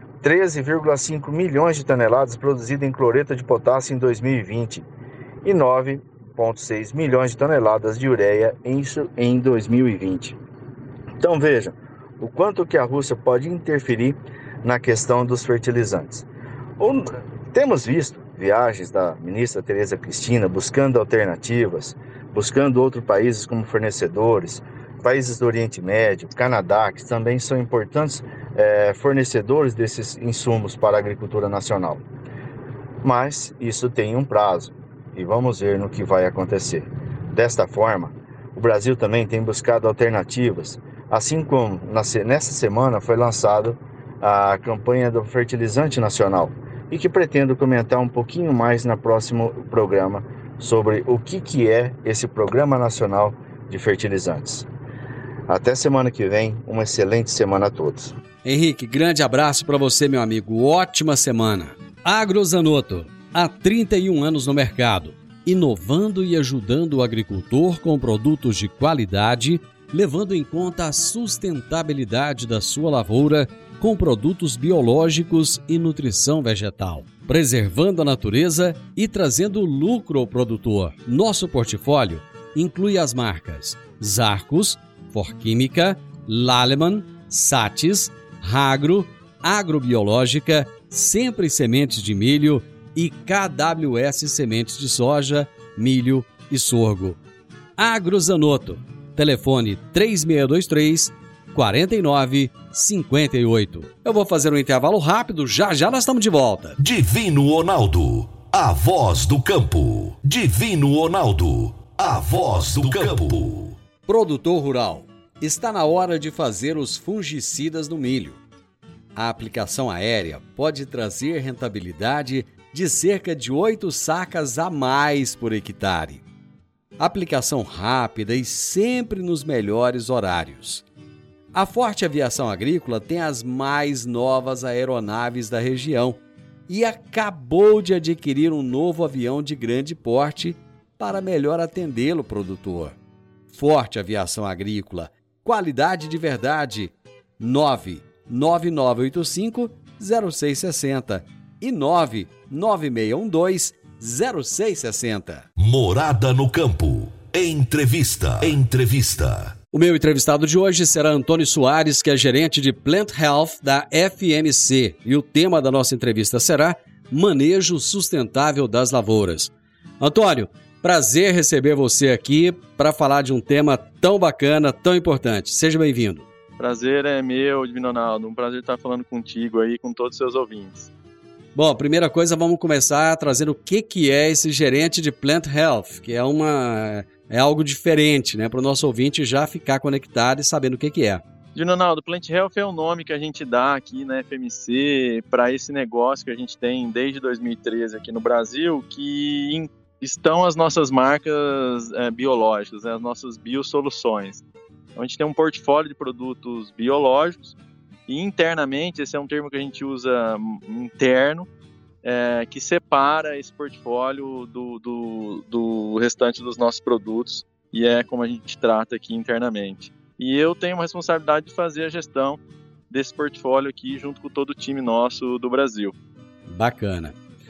13,5 milhões de toneladas produzidas em cloreto de potássio em 2020 e 9,6 milhões de toneladas de ureia em 2020. Então vejam o quanto que a Rússia pode interferir na questão dos fertilizantes. Temos visto viagens da ministra Tereza Cristina buscando alternativas, buscando outros países como fornecedores, países do Oriente Médio, Canadá, que também são importantes é, fornecedores desses insumos para a agricultura nacional. Mas isso tem um prazo. e vamos ver no que vai acontecer. Desta forma, o Brasil também tem buscado alternativas, assim como nessa semana foi lançado a campanha do fertilizante nacional e que pretendo comentar um pouquinho mais no próximo programa sobre o que, que é esse Programa Nacional de Fertilizantes. Até semana que vem, uma excelente semana a todos. Henrique, grande abraço para você, meu amigo. Ótima semana. Agrozanoto, há 31 anos no mercado, inovando e ajudando o agricultor com produtos de qualidade, levando em conta a sustentabilidade da sua lavoura com produtos biológicos e nutrição vegetal, preservando a natureza e trazendo lucro ao produtor. Nosso portfólio inclui as marcas Zarcos, Forquímica, Laleman, Satis, Ragro, Agrobiológica, Sempre Sementes de Milho e KWS Sementes de Soja, Milho e Sorgo. Agrozanoto. Telefone 3623 49 58. Eu vou fazer um intervalo rápido, já já nós estamos de volta. Divino Ronaldo, a voz do campo. Divino Ronaldo, a voz do campo. Produtor rural, está na hora de fazer os fungicidas no milho. A aplicação aérea pode trazer rentabilidade de cerca de 8 sacas a mais por hectare. Aplicação rápida e sempre nos melhores horários. A Forte Aviação Agrícola tem as mais novas aeronaves da região e acabou de adquirir um novo avião de grande porte para melhor atendê-lo, produtor. Forte Aviação Agrícola, qualidade de verdade. 99985 0660 e 99612 0660. Morada no campo. Entrevista. Entrevista. O meu entrevistado de hoje será Antônio Soares, que é gerente de Plant Health da FMC, e o tema da nossa entrevista será Manejo Sustentável das Lavouras. Antônio, prazer receber você aqui para falar de um tema tão bacana, tão importante. Seja bem-vindo. Prazer é meu, Divino Ronaldo. Um prazer estar falando contigo aí, com todos os seus ouvintes. Bom, primeira coisa, vamos começar trazendo o que, que é esse gerente de Plant Health, que é uma é algo diferente, né? Para o nosso ouvinte já ficar conectado e sabendo o que, que é. Ronaldo, Plant Health é o nome que a gente dá aqui na FMC para esse negócio que a gente tem desde 2013 aqui no Brasil, que estão as nossas marcas é, biológicas, né, as nossas biosoluções. Então, a gente tem um portfólio de produtos biológicos e internamente, esse é um termo que a gente usa interno, é, que separa esse portfólio do, do, do restante dos nossos produtos e é como a gente trata aqui internamente. E eu tenho uma responsabilidade de fazer a gestão desse portfólio aqui junto com todo o time nosso do Brasil. Bacana.